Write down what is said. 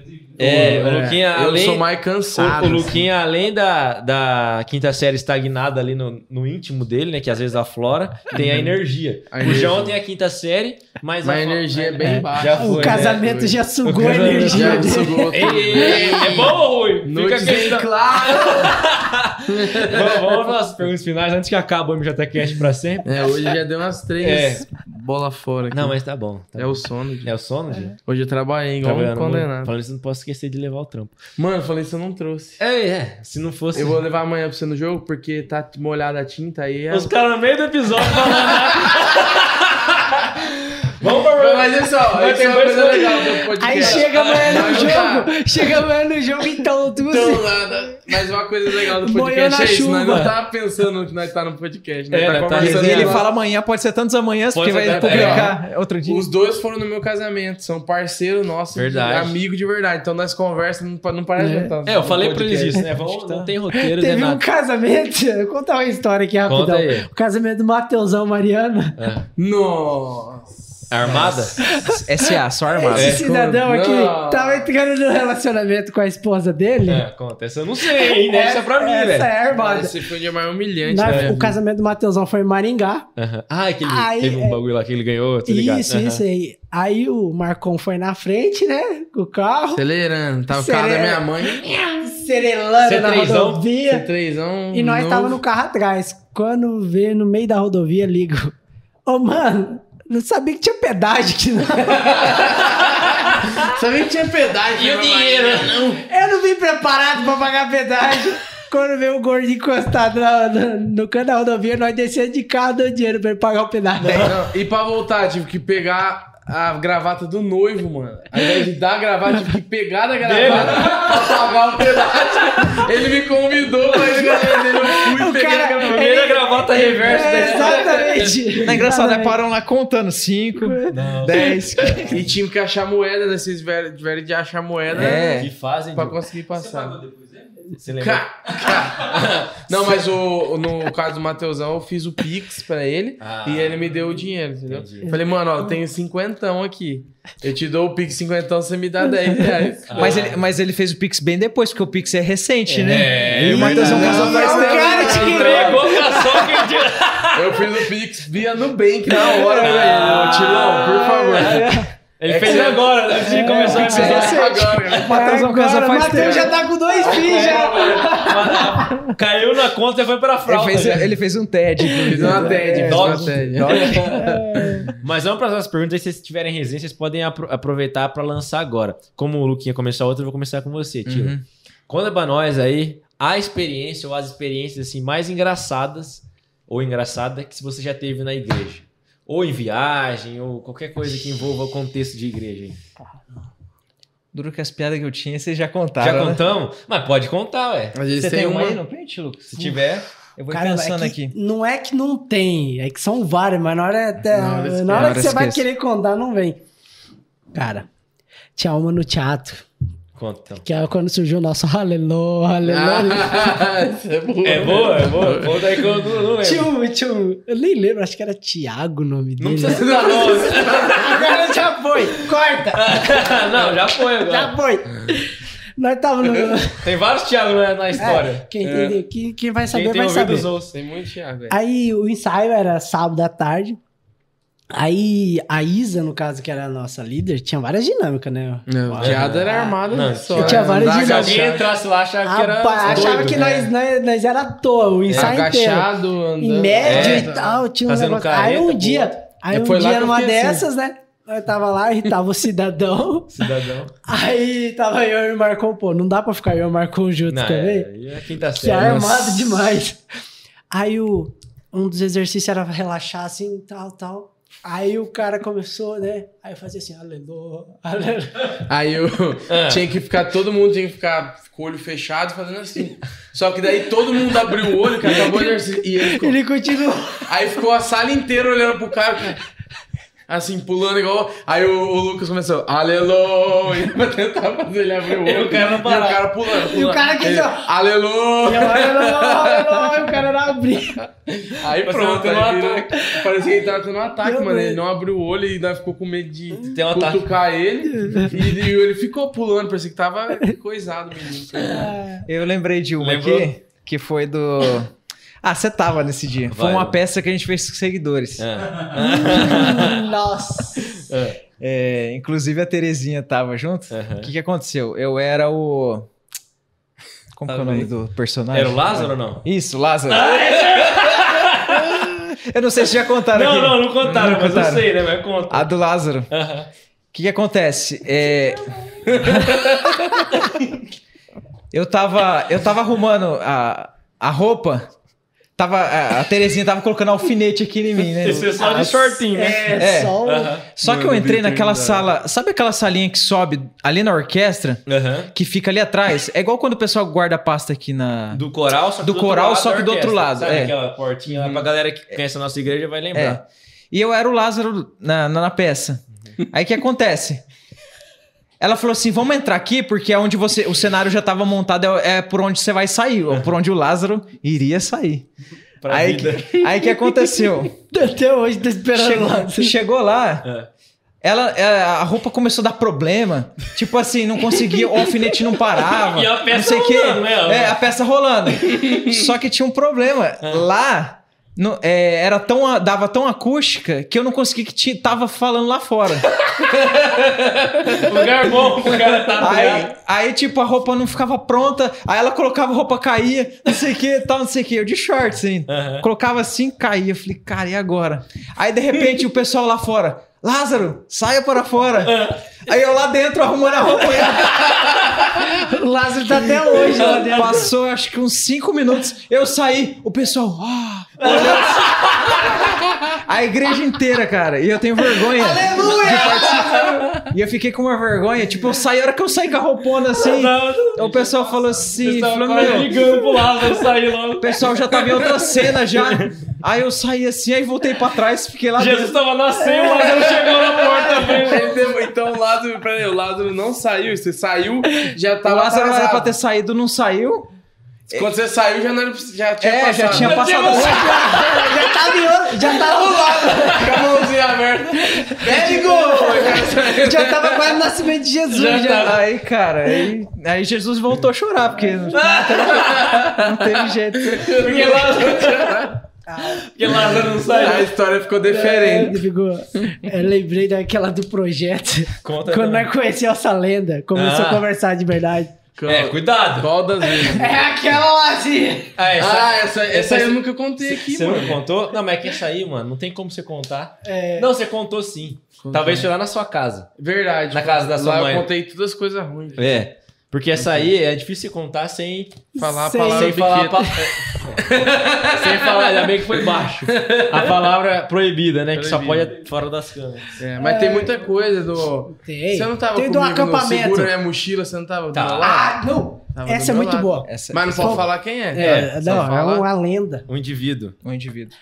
É, o Luquinha, eu além, sou mais assim. cansado. o, o Luquinha, além da, da quinta série estagnada ali no, no íntimo dele, né? Que às vezes aflora, tem a energia. Uhum. A O energia. João tem a quinta série, mas... Mas a energia é bem baixa. Já O foi, casamento né? já sugou a casamento energia Já dele. sugou Ei, ei, ei, é bom ou ruim? Fica então. a Noites questão. bem claras. Vamos, vamos para as perguntas finais antes que acabe o MJCast para sempre. É, hoje já deu umas três É. bola fora aqui. Não, mas tá bom. tá É bom. Tá o sono. Gil. É o sono, Gil? Hoje eu trabalhei igual um Trabalhando muito. condenado. Falando isso, não posso esquecer de levar o trampo. Mano, eu falei isso, eu não trouxe. É, é. Se não fosse. Eu vou levar amanhã pra você no jogo, porque tá molhada a tinta aí. É... Os caras no meio do episódio falando. né? Vamos pra Mas é só, isso é Mas tem uma dois coisa legal convidados. do podcast. Aí chega amanhã no Mas não tá. jogo. Chega amanhã no jogo, então, tu Então, nada. Mas uma coisa legal do Boiou podcast na é isso. Nós chuva. não tá pensando que nós tá no podcast, né? É, tá nós tá conversando E ele lá. fala amanhã, pode ser tantos amanhãs, Pode porque ser vai tanto- publicar outro dia. Os dois foram no meu casamento, são parceiro nosso, Verdade. de- amigo de verdade. Então nós conversamos, não, pa- não parece É. que tá É, eu falei pra podcast. eles isso, né? Vamos, não tem roteiro, né? Teve um Nada. casamento. Eu vou contar uma história aqui rapidão. Conta aí. O casamento do Mateusão Mariano. Nossa. É Armada? SA, só armado. Esse cidadão Não. aqui tava entrando no relacionamento com a esposa dele. É, acontece. Eu não sei, hein? Deixa pra mim, né? velho. essa é a Mano, armada. esse foi o dia mais humilhante, Na- né? o casamento do Mateusão foi em Maringá. Aham. Ah, aquele. Ai, teve um é. bagulho lá que ele ganhou, tá ligado? Isso, isso aí. Aí o Marcon foi na frente, né? Com o carro. Acelerando, tava o cara da minha Acelera. mãe. é Cerelando na C3zão. rodovia. C3ão. E nós novo. tava no carro atrás. Quando vê no meio da rodovia, ligo. Ô, mano, não sabia que tinha pedágio aqui, não. Sabia que tinha pedágio. E o né, dinheiro? mas- Não. Eu não vim preparado pra pagar pedágio. Quando vê o gordo encostado na- na- no canto da rodovia, nós descendo de carro dando dinheiro pra ele pagar o pedágio. Não, E pra voltar, tive que pegar a gravata do noivo, mano. Ao invés de dar a gravata, tive que pegar da gravata pra pagar o pedágio. Ele me convidou pra ir na casa dele, eu fui O peguei cara- a gravata. Primeira gravata reversa da É, exatamente. Não é engraçado, né? Exatamente. Param lá contando 5, Não. 10. E tive que achar moeda, né? vocês tiveram tiveram de achar moeda É. Que fazem. pra de- conseguir passar. Você lembra? Ca- ca- Não, mas o, no caso do Mateusão, eu fiz o Pix pra ele Ah. e ele me deu o dinheiro, entendeu? Entendi. Falei, mano, ó, eu tenho cinquentão aqui. Eu te dou o Pix cinquentão, você me dá 10 reais. Mas, ele, mas ele fez o Pix bem depois, porque o Pix é recente, né? É, e o Matheusão verdade. casou faz Não, tempo. cara, te Entregou pra só quem tinha- Eu fiz o Pix via Nubank na hora, velho. Ô, Tilão, por favor. Ele É que fez você- agora, antes de começar a Você episódio. vai agora, né? O Matheusão casou Agora, o faz Matheus já tempo. tá com dois É. filhos, já. Caiu na conta e foi pra né? Ele fraude. fez, ele fez um TED. Fiz uma TED, é, fiz uma Dog. TED. Mas vamos para as perguntas. Se vocês tiverem resenha, vocês podem apro- aproveitar pra lançar agora. Como o Luquinha começou a outra, eu vou começar com você, tio. Uhum. Conta pra nós aí a experiência ou as experiências assim mais engraçadas ou engraçada que você já teve na igreja. Ou em viagem, ou qualquer coisa que envolva o contexto de igreja. hein? Duro que as piadas que eu tinha, vocês já contaram. Já né? contamos? Mas pode contar, ué. Mas eles Você têm tem uma uma- aí no print, Lucas? Se tiver. Eu vou Cara, pensando é que aqui. Não é que não tem, é que são vários, mas na hora, até- Na hora na hora que esquece. você vai Esquece. querer contar, não vem. Cara, tinha uma no teatro, Conta então. que é quando surgiu o nosso Hallelujah, Ah. Hallelujah. Isso é boa. É boa, é boa. Conta aí que eu não, não Tinha lembro. um, tinha um- eu nem lembro, acho que era Tiago o nome Não dele. precisa citar nome. Agora já foi, corta, Ah, Não, já foi já agora. foi. Nós tava no... Tem vários Thiago na, na É, história. quem entendeu, quem, quem vai saber, Quem tem vai ouvido saber. os outros. Tem muito Thiago, velho. Aí o ensaio era sábado à tarde. Aí a Isa, no caso, que era a nossa líder, tinha várias dinâmicas, né? Não, piada era armada Não, é. só. tinha né? vários Andar Se dinâmicas. alguém agachado, entrasse lá, achava que era. Rapaz, achava doido, que né? nós, nós, nós era à toa, o ensaio inteiro. é agachado, Em andando. médio É. e tal, tinha um Fazendo negócio. aí careta, um pô. dia, aí É, um foi lá dia que eu numa fiquei assim. dessas, né? Eu tava lá, irritava o cidadão. Cidadão. Aí tava eu e o Marcão, pô, não dá pra ficar eu e o Marcão junto Não, também. é, e a quinta Que é série. nossa. armado demais. Aí o, um dos exercícios era relaxar assim, tal, tal. Aí o cara começou, né? Aí eu fazia assim, aleluia, aleluia. Aí eu Ah. tinha que ficar, todo mundo tinha que ficar com o olho fechado fazendo assim. Só que daí todo mundo abriu o olho, cara, acabou o exercício. E ele ficou. Ele continuou. Aí ficou a sala inteira olhando pro cara, cara, assim, pulando igual. Aí o, o Lucas começou, aleluia, pra tentar fazer ele abrir o olho. E o cara não parava. E o cara pulando. E o pulando. cara que Ele, assim, só- E eu, Aleluia. aleluia, aleluia, o cara era abrir. Aí Você não pronto, tem aí um virou- parecia que ele tava tendo um ataque, Meu mano. Deus. Ele não abriu o olho e ainda ficou com medo de Tem um ataque. cutucar ele. E, e ele ficou pulando, parecia que tava coisado, menino. tá. Eu lembrei de uma Lembrou? aqui, que foi do. Ah, você tava nesse dia. foi Vai, uma vai. peça que a gente fez com seguidores. Ah, Nossa. É, inclusive a Terezinha tava junto. O aham. que, que aconteceu? Eu era o. Como que é o nome do personagem? Era o Lázaro Ah, é ou não? Isso, Lázaro. eu não sei se já contaram Não, aqui. não, não contaram, Não mas contaram. eu sei, né? Mas conta. A do Lázaro. O Aham. que, que acontece? É... eu, tava, eu tava arrumando a, a roupa. Tava, a, a Terezinha tava colocando alfinete aqui em mim, né? Esse é só de shortinho, né? É, É. só um- Aham. Só que eu Mano, entrei bem naquela tremendo, sala. Sabe aquela salinha que sobe ali na orquestra? Aham. Que fica ali atrás? É igual quando o pessoal guarda a pasta aqui na. Do coral, só que Do outro coral, lado só da que do outro orquestra. lado, Sabe é. aquela portinha lá pra galera que conhece a nossa igreja vai É. lembrar. E eu era o Lázaro na, na, na peça. Uhum. Aí o que acontece? Ela falou assim: vamos entrar aqui, porque é onde você. O cenário já estava montado, é, é por onde você vai sair, ou por onde o Lázaro iria sair. Pra aí, vida. que, aí que aconteceu? Até hoje tô esperando lá. chegou, chegou lá, É. ela, é, a roupa começou a dar problema. Tipo assim, não conseguia, o alfinete não parava. E a peça não sei o quê. rolando, né? É, a peça rolando. Só que tinha um problema. É. Lá no- é, era tão, a- dava tão acústica que eu não consegui que ti- tava falando lá fora. Lugar bom pro cara tá aí, aí, tipo, a roupa não ficava pronta. Aí ela colocava, a roupa caía, não sei o que, tal, não sei o que. Eu de shorts, assim. Aham. Colocava assim, caía. Eu falei, cara, e agora? Aí, de repente, o pessoal lá fora... Lázaro, saia para fora. Aí eu lá dentro arrumando a roupa. O Lázaro tá até hoje lá dentro. Passou acho que uns 5 minutos, eu saí, o pessoal. "Ah, a igreja inteira, cara. E eu tenho vergonha. de participar. E eu fiquei com uma vergonha. Tipo, eu saí, a hora que eu saí com a roupona assim, o pessoal falou assim: falou, quase "Meu, ligando pro Lázaro sair logo. o pessoal já tava em outra cena já. Aí eu saí assim, aí voltei pra trás, fiquei lá. Jesus tava nascendo, o Lázaro chegou na porta, veio. Ele deu- então o Lázaro, peraí, o Lázaro não saiu. Você saiu, já O tava. Lázaro era tá pra atrasado. ter saído, não saiu. Quando você saiu, já, não era, já tinha É, passado. já tinha Já tinha passado. Já tava tá em outro, já tava, passado. Com a mãozinha aberta. Médico! já tava quase no nascimento de Jesus. Já já. tava. Aí, cara, aí, aí Jesus voltou a chorar, porque não teve, não teve jeito. Porque Lázaro. Porque Lázaro não A saiu. história ficou diferente. É, ficou. Eu lembrei daquela do projeto. Conta Quando também. é nós conhecemos essa lenda, começou Ah. a conversar de verdade. É, cuidado. Qual das vezes? É aquela lá assim. Ah, essa- Ah, essa, essa, essa- eu nunca contei aqui, Você mano. não contou? Não, mas é que essa aí, mano, não tem como você contar. É. Não, você contou sim. né? Talvez foi lá na sua casa. Verdade. Na casa da sua Lá mãe. eu contei todas as coisas ruins. É. Porque essa aí é difícil você contar sem Falar a Sem- palavra sem falar a biqueta. pa- sem falar, ainda bem que foi baixo. A palavra proibida, né? Que só Proibida. pode fora das câmeras. É, mas tem muita coisa do... Tem. Você não tava Tem do comigo no acampamento. segura minha mochila, você não tava do Tá. meu lado? Ah, não. Tava do Essa é meu muito lado. boa. Essa, Mas não essa- posso falar quem é. É, só não, é falar. uma lenda. Um indivíduo. um indivíduo.